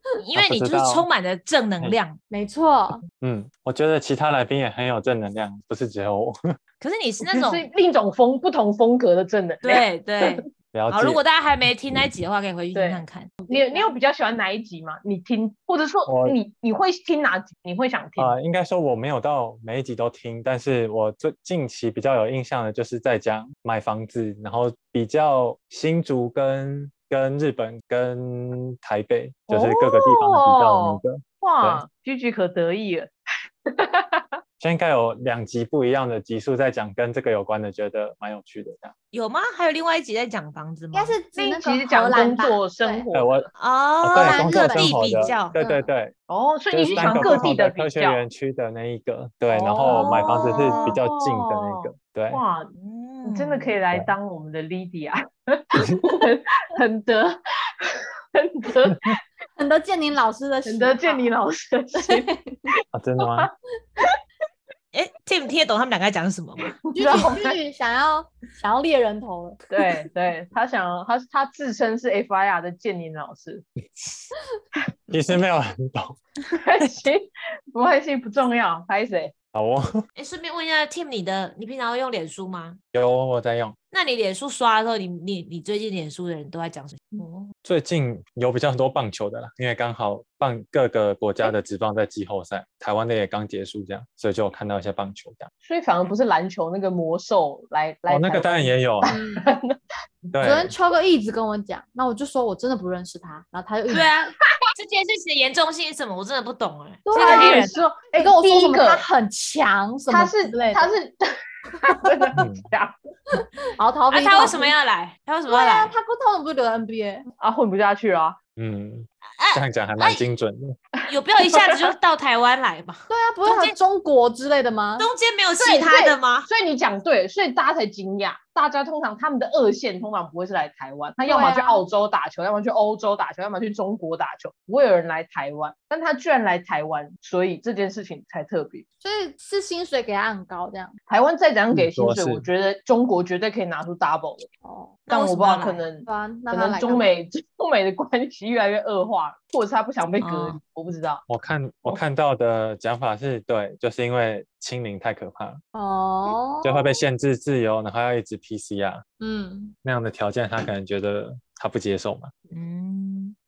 因为哦不你就知是充道嗯满了正能嘿量。没错，嗯，我觉得其他来宾也很有正能量，不是只有我， 可是 你是那就种是另一种风不同风格的正能量。对对。 了好，如果解，大家还没听那一集的话，可以回去听对看看。你你有比较喜欢哪一集吗？你听，或者说我你你会听哪集？你会想听？啊、应该说我没有到每一集都听，但是我最近期比较有印象的就是在讲买房子，然后比较新竹跟跟日本跟台北，就是各个地方的比较哦那个。哇，居居可得意了。现在应该有两集不一样的集数在讲跟这个有关的，觉得蛮有趣的。这样，有吗？还有另外一集在讲房子应吗？该是指那那一集个是讲荷兰工吧作生。对对我活的，哦，对工各作生地活比较嗯的，，对对对，哦，所以就你是是喜三欢个各不同地的比科学较。园区的那一个，对，然后买房子是比较近的那个，对，哇，你嗯真的可以来对当我们的 Lydia，很很得很得很多建宁老师的喜很好，得见你老 师的心。啊，真 的吗？哎、t i m 听得懂他们两个在讲什么 吗？居居居居想要想要猎人头了，对对，他想他他自称是 FIR 的建宁老师，其实没有很懂，不关系不关系不重要，拍谁？好哦， 哎、顺便问一下 Tim，你的你平常会用脸书吗？有哦我在用，那你脸书刷的时候，你你你最近脸书的人都在讲什么？哦，最近有比较多棒球的啦，因为刚好棒各个国家的职棒在季后赛，台湾的也刚结束这样，所以就有看到一些棒球这样。所以反而不是篮球那个魔兽来来台湾，哦，那个当然也有啊， 嗯，昨天对，秋哥一直跟我讲，那我就说我真的不认识他，然后他就嗯一直对啊， 这件事情的严重性是什么？我真的不懂哎、这对这个个黑也人是哦，哎，你跟我说第什一么个他很强什么他之是类的，他是 他真的很嗯强然后哦逃啊，避他为什么？要来？他为什么要对啊，来？他不他怎么不留 NBA？啊，混不下去啊。嗯，这样讲还哎蛮精准的，有必要一下子就到台湾来吗？对啊，不会中有间中国之类的吗？ 中间没有其对他对的吗？所以你讲对，所以大家才惊讶。大家通常他们的二线通常不会是来台湾，他要么去对啊澳洲打球，要么去欧洲打球，要么去中国打球，不会有人来台湾。但他居然来台湾，所以这件事情才特别。所以是薪水给他很高这样。台湾再怎样给嗯说薪水，是我觉得中国绝对可以拿出 double 的。哦，但那我为什不知么要道，来可能对啊，那可他能来中干嘛美 中美的关系越来越恶化，或者是他不想被隔离哦，我不知道。我看哦我看到的讲法是对，就是因为清零太可怕了，哦，就会被限制自由，然后要一直 PCR 嗯，那样的条件，他可能觉得他不接受嘛。 嗯，